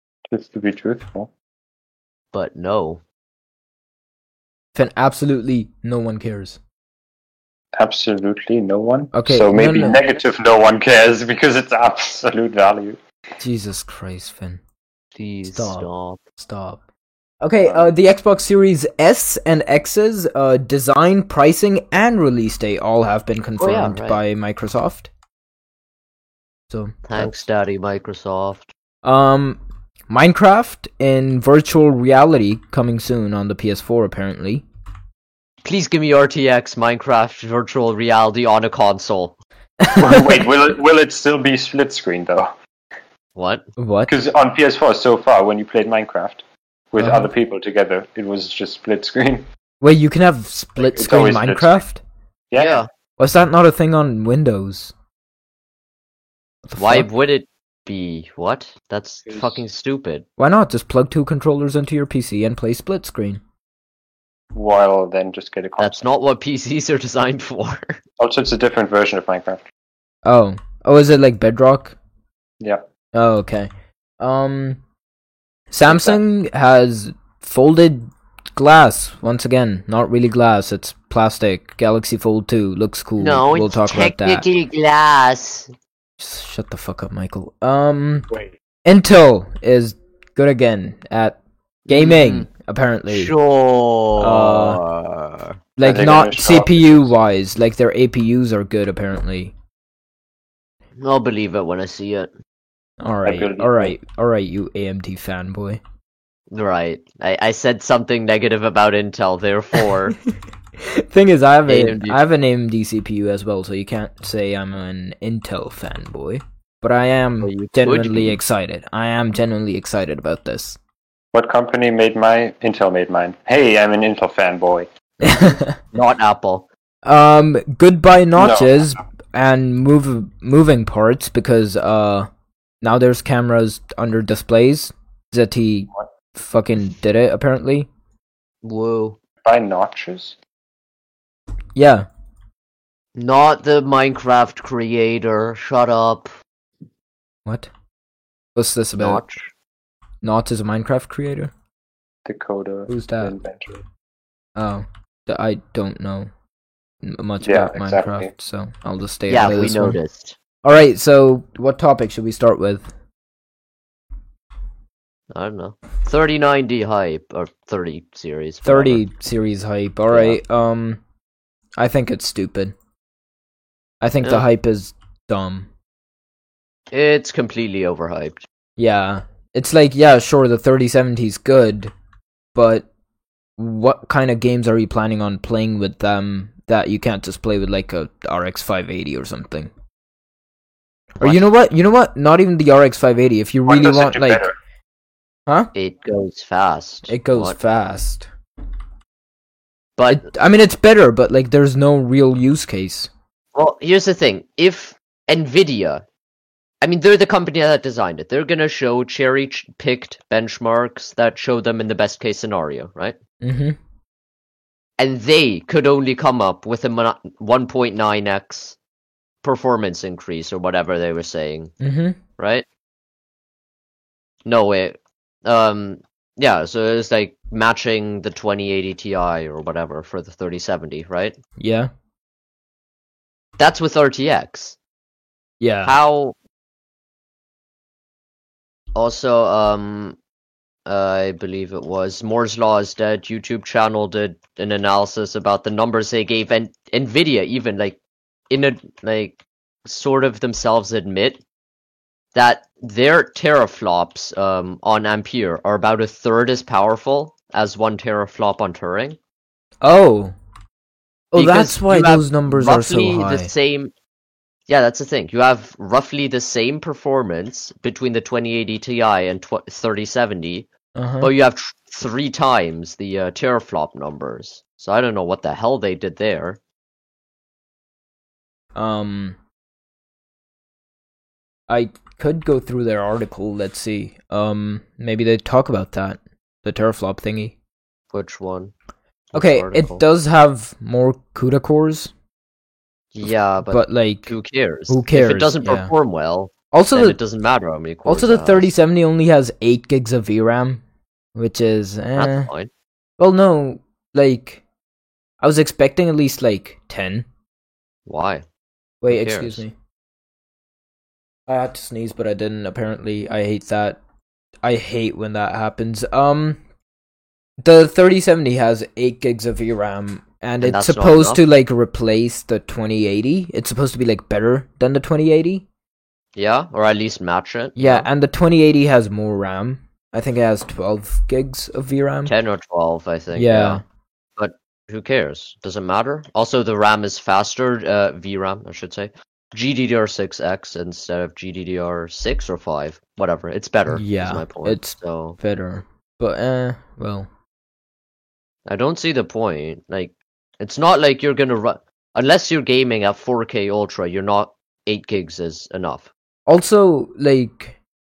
Just to be truthful. But no. Finn, absolutely no one cares. Absolutely no one. Okay, So no, maybe no. negative no one cares because it's absolute value. Jesus Christ, Finn. Please Stop. stop. Stop. Okay, uh, the Xbox Series S and X's Oh, uh, design, pricing, and release date all have been confirmed by Microsoft. So Thanks, Daddy Microsoft. Um, Minecraft in virtual reality coming soon on the PS4 apparently. Please give me RTX Minecraft virtual reality on a console. Wait, will it, will it still be split screen though? What? What? Because on PS4 so far, when you played Minecraft with Uh-huh. other people together, it was just split screen. Wait, you can have split It's screen always split Minecraft? Yeah. Was that not a thing on Windows? What the Why fuck? would it be? What? That's It's- fucking stupid. Why not just plug two controllers into your PC and play split screen? While then just get a console. That's not what PCs are designed for. Also, it's a different version of Minecraft. Oh, oh, is it like Bedrock? Yeah. Oh, okay. Um, Samsung has folded glass once again. Not really glass; it's plastic. Galaxy Fold Two looks cool. we'll talk about that. glass. Just shut the fuck up, Michael. Um, Wait. Intel is good again at gaming. Mm-hmm. Apparently, Sure. like they're not gonna show off the CPU wise, like their APUs are good. Apparently. I'll believe it when I see it. All right, good. all right, all right. You AMD fanboy. Right. I, I said something negative about Intel, therefore. Thing is, I have a I AMD. have an AMD CPU as well, so you can't say I'm an Intel fanboy. But I am Well, you could genuinely be. excited. I am genuinely excited about this. What company made my Intel made mine? Hey, I'm an Intel fanboy. not Apple. um, goodbye notches and move moving parts because uh now there's cameras under displays. Zeti What? fucking did it apparently. Woo. By notches? Yeah, Not the Minecraft creator. Shut up. what? What's this about? Notch. Notch is a Minecraft creator. Dakota. Who's that? Inventor. Oh, th- I don't know m- much Yeah, about exactly. Minecraft, so I'll just stay Yeah, out of we this one. noticed. All right, so what topic should we start with? I don't know. 39D hype or 30 series. whatever. Thirty series hype. All Yeah. right, um, I think it's stupid. I think the Yeah. hype is dumb. It's completely overhyped. Yeah, it's like yeah, sure, the thirty seventy is good, but what kind of games are you planning on playing with them that you can't just play with like a RX five eighty or something? Or you know what? You know what? Not even the RX five eighty. If you What really does it want do like better? Huh? It goes fast. It goes What? fast. But I mean, it's better, but like, there's no real use case. well, here's the thing: if Nvidia, I mean, they're the company that designed it. They're gonna show cherry-picked benchmarks that show them in the best-case scenario, right? Mm-hmm. And they could only come up with a mono- 1.9x performance increase or whatever they were saying, Mm-hmm. right? No wait, um, yeah. So it's like matching the 2080 Ti or whatever for the 3070, right? Yeah. That's with RTX. Yeah. How? Also, um, I believe it was Moore's Law is dead. YouTube channel did an analysis about the numbers they gave, and Nvidia even like, in a like, sort of themselves admit that their teraflops um on Ampere are about a third as powerful as one teraflop on Turing. Oh. Oh, Because that's why you have those numbers are so roughly high. the same. Yeah, that's the thing. You have roughly the same performance between the 2080 Ti and tw- 3070, uh-huh. but you have tr- three times the uh, teraflop numbers. So I don't know what the hell they did there. Oh, Um. I could go through their article. Let's see. Um. Maybe they talk about that. The teraflop thingy. Which one? Which Okay, article? it does have more CUDA cores, Yeah, but, but, like who cares? who If cares? it doesn't Yeah. perform well, also then the it doesn't matter how many cores. also it the has. 3070 only has eight gigs of VRAM, which is eh. That's fine. Well, no, like I was expecting at least like ten. Why? Wait, Who excuse cares? me. I had to sneeze, but I didn't. Apparently, I hate that. I hate when that happens. Um, the thirty seventy has eight gigs of VRAM, and, And it's that's not supposed to like replace the twenty eighty. It's supposed to be like better than the twenty eighty. Yeah, or at least match it. Yeah, and the 2080 has more RAM. I think it has 12 gigs of VRAM. ten or twelve, I think. Yeah. but who cares? Doesn't matter. Also, the RAM is faster. Uh, VRAM, I should say. GDDR6X instead of GDDR6 or 5, whatever. It's better. is Yeah, my point. it's- so Better. But, eh, well. I don't see the point. Like, it's not like you're gonna run unless you're gaming at 4K Ultra. You're not eight gigs is enough. Also, like,